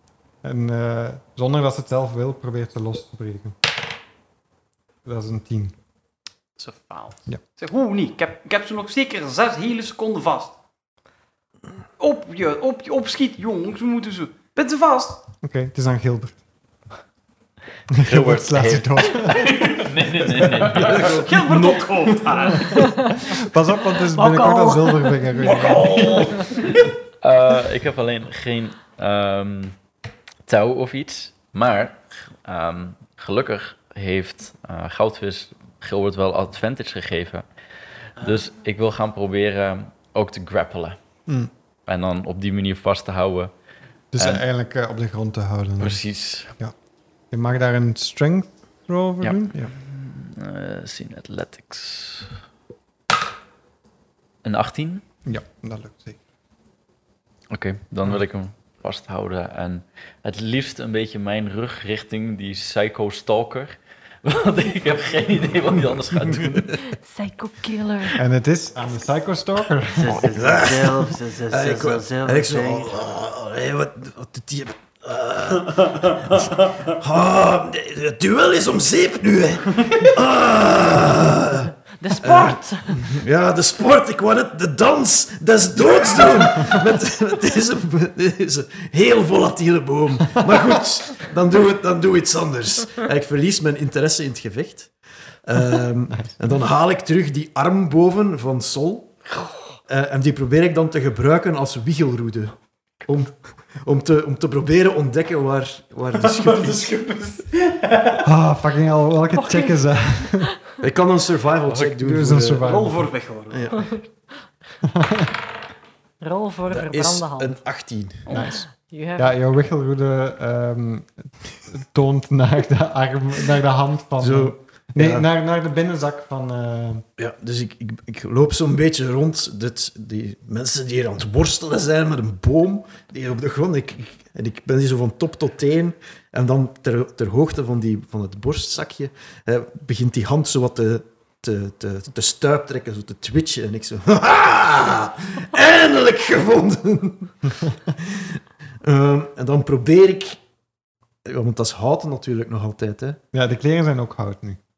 En eh, zonder dat ze het zelf wil, probeert ze los te breken. Dat is een 10. Ze faalt. Ja. Ik Zeg, hoe niet? Ik heb, ik heb ze nog zeker zes hele seconden vast. Op je, op je, opschiet, jongens. We moeten ze... Bind ze vast. Oké, het is aan Gilbert. Gilbert slaat je heeft- dood. Nee, nee, nee. nee. Gilbert, op het hoofd aan. Pas op, want het is binnenkort aan Zilvervinger. Eh, ik heb alleen geen ehm, touw of iets. Maar ehm, gelukkig heeft eh, Goudvis Gilbert wel advantage gegeven. Dus ik wil gaan proberen ook te grappelen. Hmm. En dan op die manier vast te houden. Dus En- eigenlijk eh, op de grond te houden. Precies. Je mag daar een strength throw over Ja. doen. Ja. Eh, Zien Athletics. Een 18. ja, dat lukt zeker. Oké, dan wil ik hem vasthouden en het liefst een beetje mijn rug richting die psycho-stalker. Want ik heb geen idee wat hij anders gaat doen. Psycho killer. En het is aan de Psycho Stalker. En ik, en ik zo... oh, oh, oh, hey, wat, wat doet die... Eh, ah, het duel is om zeep nu, hè. Ah. De sport! Ja, de sport, ik wou het, de dans des doods doen. Met, met deze, met deze heel volatiele boom. Maar goed, dan doe, het, dan doe iets anders. En ik verlies mijn interesse in het gevecht. Ehm, en dan haal ik terug die arm boven van Sol. Eh, en die probeer ik dan te gebruiken als wiegelroede. Om, om, te, om te proberen ontdekken waar, waar de schip is. Ah, fucking hell, welke check is dat? Ik kan een survival check doen. Doe eens voor, een eh, survival. Rol voor weg, hoor. ja. Rol voor Dat is verbrande een hand. 18. You have- Ja, jouw wichelroede ehm, toont naar de, arm, naar de hand van... Zo. Nee, ja. naar, naar de binnenzak van... eh, Ja, dus ik, ik, ik loop zo'n beetje rond. Dit, die mensen die hier aan het worstelen zijn met een boom, die hier op de grond. Ik, ik- en ik ben hier zo van top tot teen. En dan ter, ter hoogte van, die, van het borstzakje eh, begint die hand zo wat te, te, te, te stuiptrekken, zo te twitchen. En ik zo, haha, eindelijk gevonden. Ehm, en dan probeer ik, ja, want dat is houten natuurlijk nog altijd, hè. ja, de kleren zijn ook hout nu.